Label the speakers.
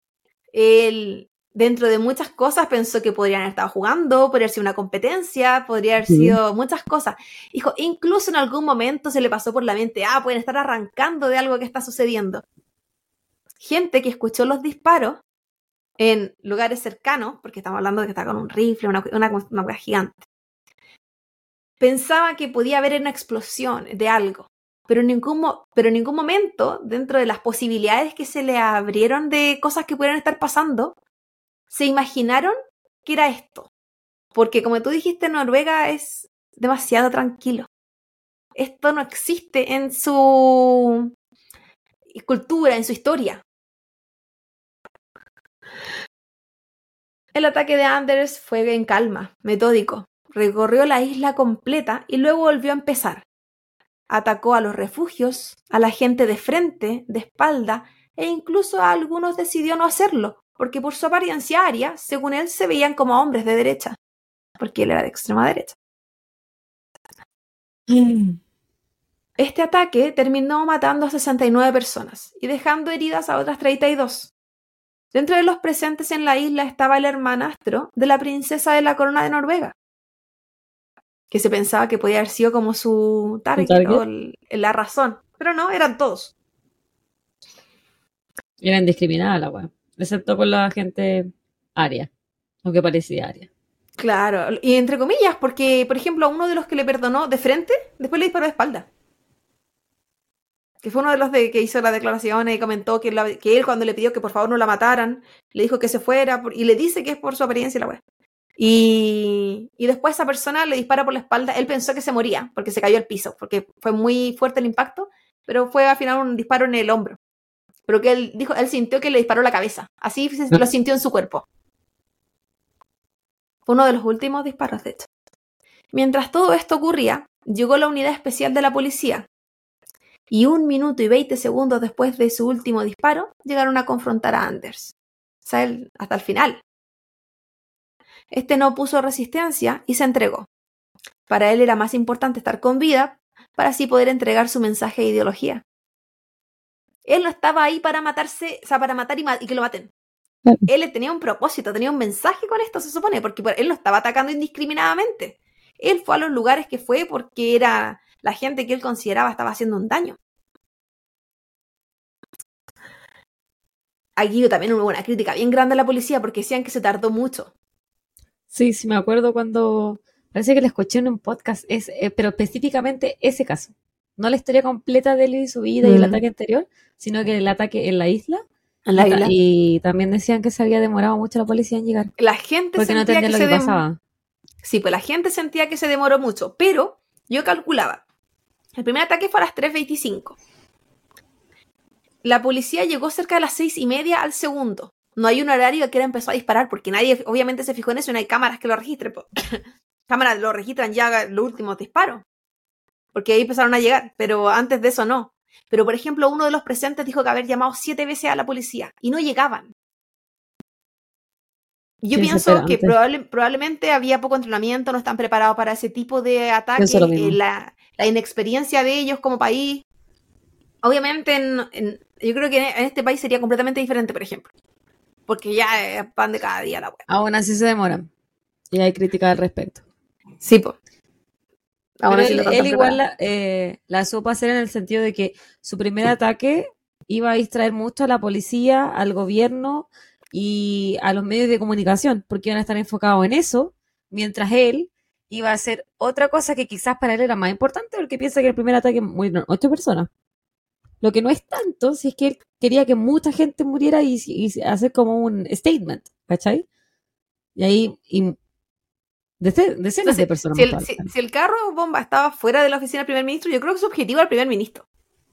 Speaker 1: Él, dentro de muchas cosas, pensó que podrían haber estado jugando, podría haber sido una competencia, podría haber
Speaker 2: Sí.
Speaker 1: sido muchas cosas. Dijo, incluso en algún momento se le pasó por la mente, ah, pueden estar arrancando de algo que está sucediendo. Gente que escuchó los disparos en lugares cercanos, porque estamos hablando de que está con un rifle, una, una, una gigante pensaba que podía haber una explosión de algo, pero en, ningún, pero en ningún momento, dentro de las posibilidades que se le abrieron de cosas que pudieran estar pasando, se imaginaron que era esto. Porque como tú dijiste, Noruega es demasiado tranquilo. Esto no existe en su cultura, en su historia. El ataque de Anders fue en calma, metódico. Recorrió la isla completa y luego volvió a empezar. Atacó a los refugios, a la gente de frente, de espalda, e incluso a algunos decidió no hacerlo, porque por su apariencia aria, según él, se veían como hombres de derecha, porque él era de extrema derecha. Este ataque terminó matando a 69 personas y dejando heridas a otras 32. Dentro de los presentes en la isla estaba el hermanastro de la princesa de la corona de Noruega, que se pensaba que podía haber sido como su target,
Speaker 2: target?
Speaker 1: o el- la razón, pero no, eran todos.
Speaker 2: Era indiscriminada la wea. Excepto con la gente aria. Aunque parecía aria.
Speaker 1: Claro, y entre comillas, porque, por ejemplo, a uno de los que le perdonó de frente, después le disparó de espalda. Que fue uno de los de, que hizo la declaración y comentó que, la- que él cuando le pidió que por favor no la mataran, le dijo que se fuera por- y le dice que es por su apariencia y la wea. Y, y después esa persona le dispara por la espalda, él pensó que se moría porque se cayó al piso, porque fue muy fuerte el impacto, pero fue al final un disparo en el hombro. Pero que él dijo, él sintió que le disparó la cabeza, así se- lo sintió en su cuerpo. Fue uno de los últimos disparos, de hecho. Mientras todo esto ocurría, llegó la unidad especial de la policía. Y un minuto y veinte segundos después de su último disparo, llegaron a confrontar a Anders. O sea, él- hasta el final. Este no puso resistencia y se entregó. Para él era más importante estar con vida para así poder entregar su mensaje e ideología. Él no estaba ahí para matarse, o sea, para matar y, ma- y que lo maten. Él tenía un propósito, tenía un mensaje con esto, se supone, porque por- él no estaba atacando indiscriminadamente. Él fue a los lugares que fue porque era la gente que él consideraba estaba haciendo un daño. aquí también hubo una crítica bien grande a la policía porque decían que se tardó mucho.
Speaker 2: Sí, sí, me acuerdo cuando. Parece que le escuché en un podcast, es, eh, pero específicamente ese caso. No la historia completa de él y su vida y el
Speaker 1: Mm.
Speaker 2: ataque anterior, sino que el ataque en la isla.
Speaker 1: En la isla.
Speaker 2: y también decían que se había demorado mucho la policía en llegar.
Speaker 1: La gente
Speaker 2: Porque no
Speaker 1: sentía
Speaker 2: entendían
Speaker 1: que
Speaker 2: lo
Speaker 1: se
Speaker 2: que pasaba.
Speaker 1: Sí, pues la gente sentía que se demoró mucho, pero yo calculaba. El primer ataque fue a las 3.25. La policía llegó cerca de las seis y media al segundo. No hay un horario que era empezó a disparar porque nadie obviamente se fijó en eso y no hay cámaras que lo registren. cámaras lo registran ya los últimos disparos. Porque ahí empezaron a llegar, pero antes de eso no. Pero por ejemplo, uno de los presentes dijo que haber llamado siete veces a la policía y no llegaban. Yo pienso que probable- probablemente había poco entrenamiento, no están preparados para ese tipo de ataque, eh, la, la inexperiencia de ellos como país. Obviamente, en- en- yo creo que en este país sería completamente diferente, por ejemplo. Porque ya es pan de cada día la web.
Speaker 2: Aún así se demoran. Y hay crítica al respecto.
Speaker 1: Sí, pues.
Speaker 2: Pero él, él igual la, eh, la supo hacer en el sentido de que su primer ataque iba a distraer mucho a la policía, al gobierno y a los medios de comunicación, porque iban a estar enfocados en eso, mientras él iba a hacer otra cosa que quizás para él era más importante, porque piensa que el primer ataque murieron ocho personas. Lo que no es tanto si es que él quería que mucha gente muriera y, y hacer como un statement, ¿cachai? Y ahí y dece- decenas de personas
Speaker 1: Si el, si- si el carro bomba estaba fuera de la oficina del primer ministro, yo creo que su objetivo era el primer ministro.